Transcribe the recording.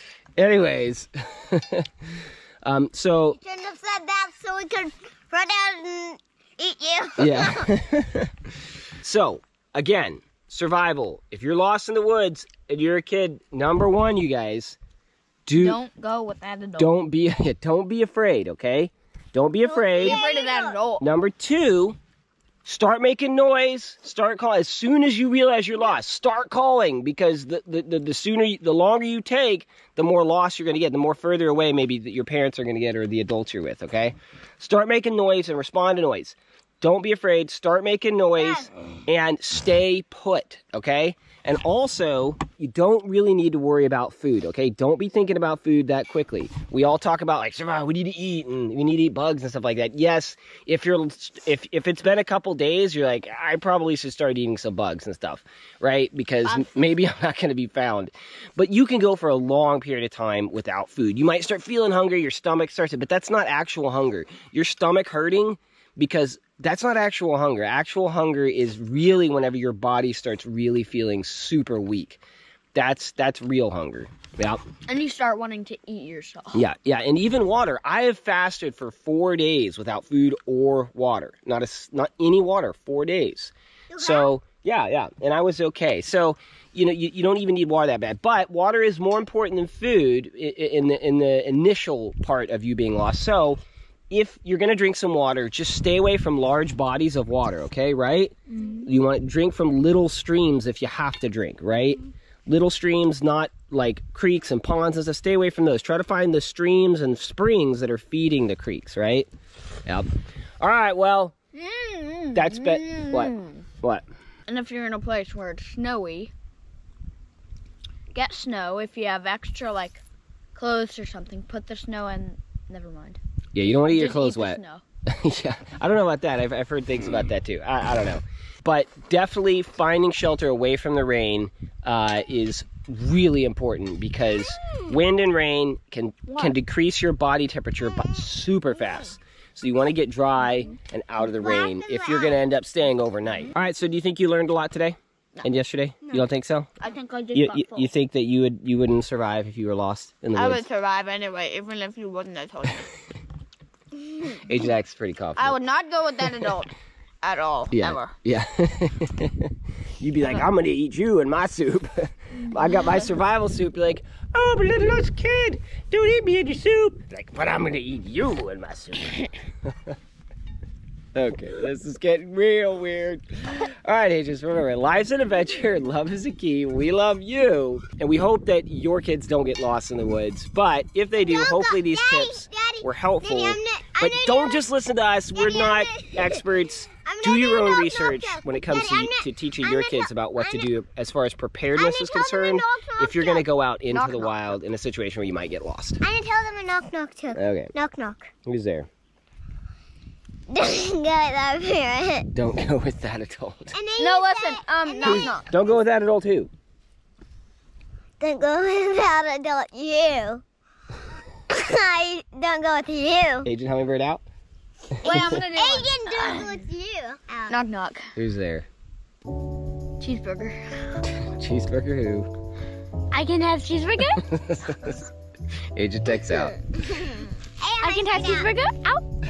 Anyways, um, so Shouldn't have said that so we could run out and eat you. yeah. so again, survival. If you're lost in the woods and you're a kid, number one, you guys, do Don't go with that adult. don't be don't be afraid. Okay, don't be afraid. be afraid of that adult. Number two, start making noise. Start calling as soon as you realize you're lost. Start calling because the the, the, the sooner, you, the longer you take, the more lost you're going to get. The more further away maybe that your parents are going to get or the adults you're with. Okay, start making noise and respond to noise. Don't be afraid. Start making noise and stay put. Okay. And also, you don't really need to worry about food, okay? Don't be thinking about food that quickly. We all talk about like survival, we need to eat and we need to eat bugs and stuff like that. Yes, if you're if if it's been a couple days, you're like I probably should start eating some bugs and stuff, right? Because m- maybe I'm not going to be found. But you can go for a long period of time without food. You might start feeling hungry, your stomach starts but that's not actual hunger. Your stomach hurting because that's not actual hunger. Actual hunger is really whenever your body starts really feeling super weak. That's that's real hunger. Yeah. And you start wanting to eat yourself. Yeah, yeah, and even water. I have fasted for 4 days without food or water. Not a not any water, 4 days. So, yeah, yeah, and I was okay. So, you know, you, you don't even need water that bad. But water is more important than food i- i- in the in the initial part of you being lost. So, if you're going to drink some water, just stay away from large bodies of water, okay? Right? Mm-hmm. You want to drink from little streams if you have to drink, right? Mm-hmm. Little streams, not like creeks and ponds and stuff. Stay away from those. Try to find the streams and springs that are feeding the creeks, right? Yep. All right, well, mm-hmm. that's bet. What? What? And if you're in a place where it's snowy, get snow. If you have extra like clothes or something, put the snow in. Never mind. Yeah, you don't want to get your clothes wet. Yeah, I don't know about that. I've, I've heard things about that too. I, I don't know. But definitely finding shelter away from the rain uh, is really important because hmm. wind and rain can can decrease your body temperature hmm. super fast. So you want to get dry hmm. and out of the rain if you're going to end up staying overnight. All right. So do you think you learned a lot today and yesterday? You don't think so? I think I just You, you, you think that you would you wouldn't survive if you were lost in the I would woods? survive anyway, even if you wouldn't have told me. Ajax is pretty confident. I would not go with that adult at all. Yeah. Ever. Yeah. You'd be like, I'm gonna eat you in my soup. I got my survival soup. You're like, oh, but little us kid, don't eat me in your soup. Like, but I'm gonna eat you in my soup. okay, this is getting real weird. All right, agents, remember, life's an adventure, love is a key. We love you, and we hope that your kids don't get lost in the woods. But if they do, Don't hopefully these Daddy, tips Daddy, were helpful. Daddy, I'm but not don't just listen to us. We're Daddy, I'm not not- experts I'm do your doing own knock, knock, research knock. when it comes Daddy, to, I'm to teaching I'm your not- kids about what I'm to not- do as far as preparedness is gonna tell them concerned knock, knock, if you're going to go out into Knock, the knock. wild in a situation where you might get lost. I'm gonna tell them a knock knock too. Okay, Knock knock. who's there? Don't go with that parent. Don't go with that adult. And then No, listen. say- Um, knock then- knock. Don't go with that adult who? Don't go without adult you. I don't go with you. Agent Hummingbird out? Wait, I'm gonna do one. Aiden, don't go with you. Out. Knock knock. Who's there? Cheeseburger. Cheeseburger who? I can have cheeseburger. Agent Axe out. I can text cheeseburger out.